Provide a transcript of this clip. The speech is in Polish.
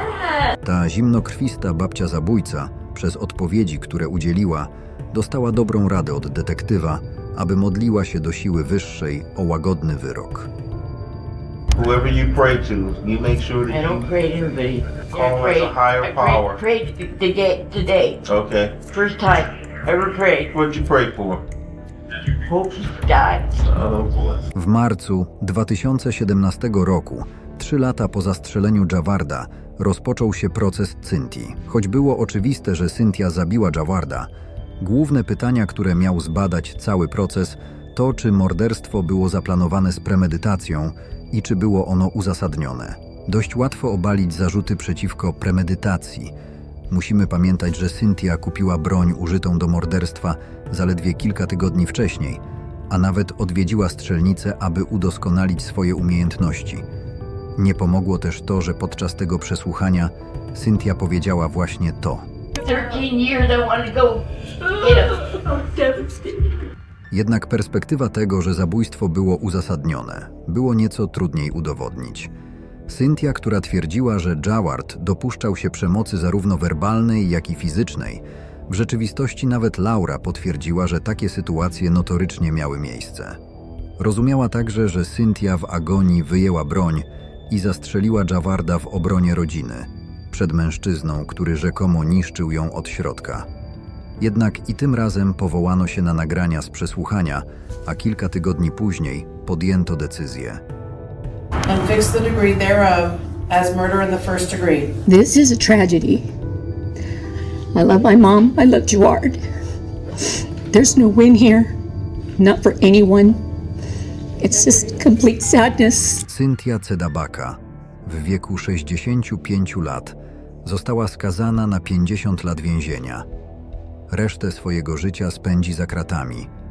Ta zimnokrwista babcia zabójca, przez odpowiedzi, które udzieliła, dostała dobrą radę od detektywa, aby modliła się do siły wyższej o łagodny wyrok. Whoever you pray to, you make sure I that don't you. pray to anybody. Call I as a higher I prayed, power. prayed today, today. Okay. First time ever prayed. What'd you pray for? Hope. Oh boy. W marcu 2017 roku, trzy lata po zastrzeleniu Jawarda, rozpoczął się proces Cynthii. Choć było oczywiste, że Cynthia zabiła Jawarda, główne pytania, które miał zbadać cały proces, to czy morderstwo było zaplanowane z premedytacją i czy było ono uzasadnione. Dość łatwo obalić zarzuty przeciwko premedytacji. Musimy pamiętać, że Cynthia kupiła broń użytą do morderstwa zaledwie kilka tygodni wcześniej, a nawet odwiedziła strzelnicę, aby udoskonalić swoje umiejętności. Nie pomogło też to, że podczas tego przesłuchania Cynthia powiedziała właśnie to. 13 years I wanted to go get him. I'm devastated. Jednak perspektywa tego, że zabójstwo było uzasadnione, było nieco trudniej udowodnić. Cynthia, która twierdziła, że Jaward dopuszczał się przemocy zarówno werbalnej, jak i fizycznej, w rzeczywistości nawet Laura potwierdziła, że takie sytuacje notorycznie miały miejsce. Rozumiała także, że Cynthia w agonii wyjęła broń i zastrzeliła Jawarda w obronie rodziny, przed mężczyzną, który rzekomo niszczył ją od środka. Jednak i tym razem powołano się na nagrania z przesłuchania, a kilka tygodni później podjęto decyzję. and fix the degree thereof as murder in the first degree. This is a tragedy. I love my mom. I love Gerard. There's no win here, not for anyone. It's just complete sadness. Cynthia Cedabaka w wieku 65 lat została skazana na 50 lat więzienia. Resztę swojego życia spędzi za kratami.